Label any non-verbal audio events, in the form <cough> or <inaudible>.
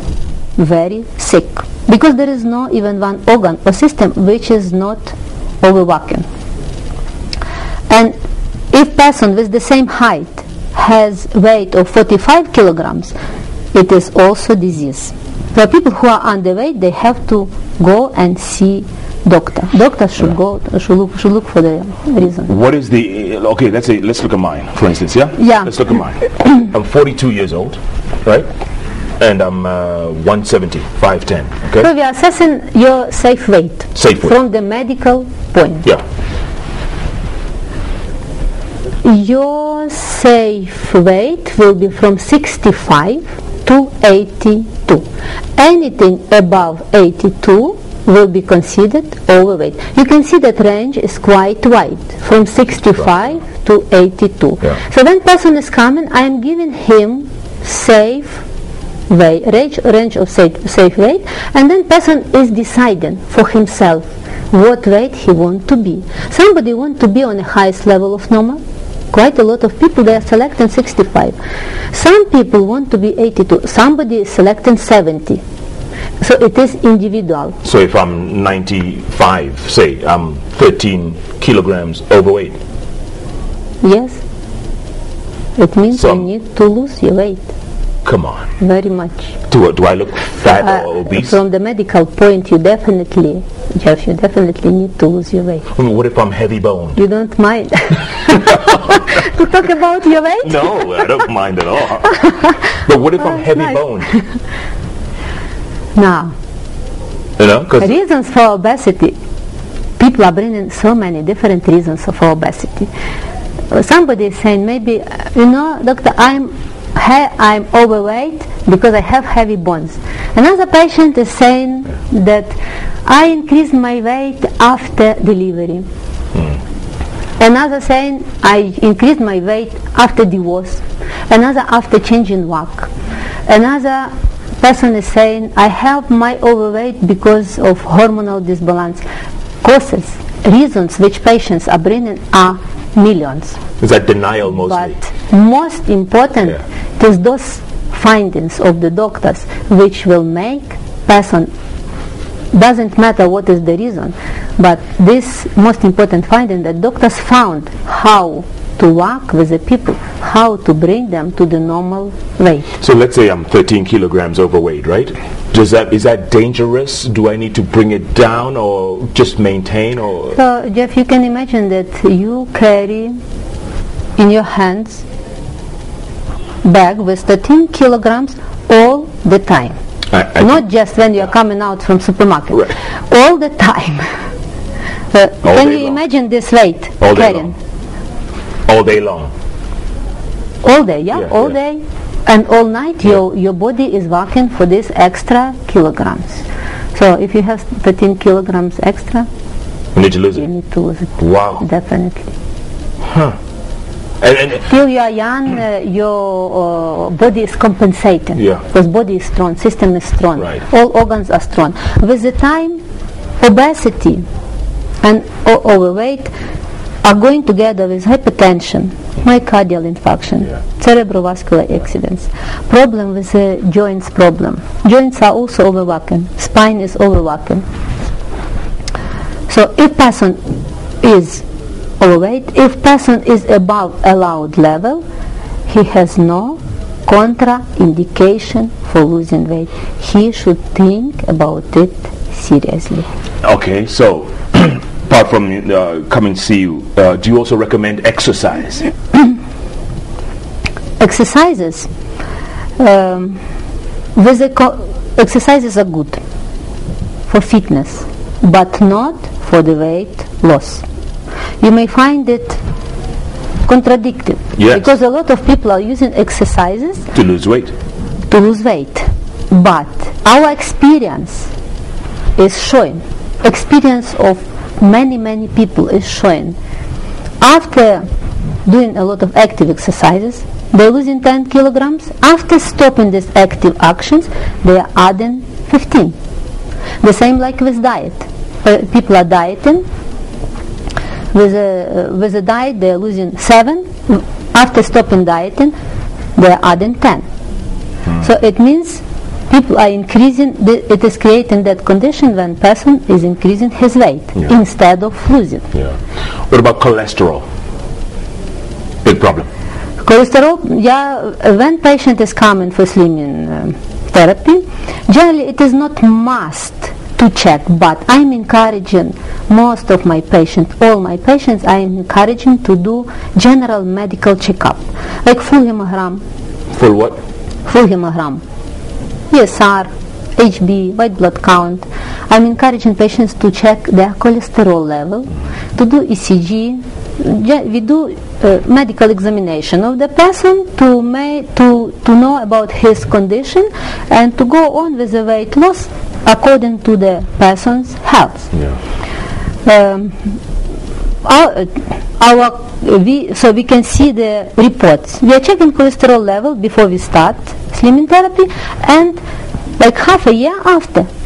very sick because there is no even one organ or system which is not overworking. And if person with the same height has weight of 45 kilograms, it is also disease. For people who are underweight, they have to go and see doctor. Doctor should go should look should look for the reason. What is the okay? Let's say let's look at mine, for instance. Yeah. Yeah. Let's look at mine. <coughs> I'm 42 years old, right? And I'm uh, 170, 5'10. So we are assessing your safe weight Safe weight. from the medical point. Yeah. Your safe weight will be from 65 to 82. Anything above 82 will be considered overweight. You can see that range is quite wide, from 65 to 82. Yeah. So when person is coming, I am giving him safe weight, range, range of safe, safe weight, and then person is deciding for himself what weight he want to be. Somebody want to be on the highest level of normal. Quite a lot of people they are selecting 65. Some people want to be 82. Somebody is selecting 70. So it is individual. So if I'm 95, say I'm 13 kilograms overweight. Yes. It means So- you need to lose your weight Come on. very much. Do, do I look fat Uh, or obese? from the medical point, you definitely, Jeff, you definitely need to lose your weight. I mean, what if I'm heavy boned? You don't mind <laughs> to talk about your weight? No, I don't mind at all. <laughs> But what if I'm Oh, heavy nice. boned? <laughs> Now, You know, reasons for obesity. People are bringing so many different reasons for obesity. Somebody is saying maybe, uh, you know, doctor, I'm I'm overweight because I have heavy bones. Another patient is saying that I increased my weight after delivery. Another saying I increased my weight after divorce. Another after changing work. Another person is saying I have my overweight because of hormonal disbalance. Causes, reasons which patients are bringing are millions. is that denial mostly? But most important Yeah. is those findings of the doctors which will make person doesn't matter what is the reason, but this most important finding that doctors found how to work with the people, how to bring them to the normal weight. So let's say I'm 13 kilograms overweight, right? Does that is that dangerous? Do I need to bring it down or just maintain or So Jeff, you can imagine that you carry in your hands bag with 13 kilograms all the time. I, I not just when you are coming out from supermarket Right. all the time <laughs> Uh, All can you long. imagine this weight All all day long? all day yeah, Yeah, all yeah. day and all night your your body is working for this extra kilograms so if you have 13 kilograms extra You need to lose you it. need to lose it Wow. definitely Huh. And, and till you are young uh, your uh, body is compensating Yeah. because body is strong system is strong Right. all organs are strong with the time obesity and o- overweight are going together with hypertension myocardial infarction Yeah. cerebrovascular accidents problem with the joints problem joints are also overworking spine is overworking so if person is overweight, if person is above allowed level, he has no contraindication for losing weight. He should think about it seriously. okay, so <clears throat> apart from uh, coming to see you, uh, do you also recommend exercise? Exercises. Um, exercises are good for fitness, but not for the weight loss. You may find it contradictory Yes. because a lot of people are using exercises To lose weight? to lose weight. But our experience is showing, experience of many, many people is showing, after doing a lot of active exercises, they're losing 10 kilograms. After stopping these active actions, they are adding 15. The same like with diet. Uh, people are dieting. With a, uh, with a diet, they're losing 7. After stopping dieting, they are adding 10. So it means people are increasing, the, it is creating that condition when person is increasing his weight Yeah. instead of losing. Yeah. What about cholesterol? Big problem. Cholesterol, yeah, when patient is coming for slimming um, therapy, generally it is not must to check, but I'm encouraging most of my patients, all my patients, I'm encouraging to do general medical checkup, like full hemogram, Full what? full hemogram, ESR, HB, white blood count. I'm encouraging patients to check their cholesterol level, to do ECG. We do uh, medical examination of the person to, ma- to, to know about his condition and to go on with the weight loss according to the person's health Yeah. um, our, our we so we can see the reports. We are checking cholesterol level before we start slimming therapy, and like half a year after.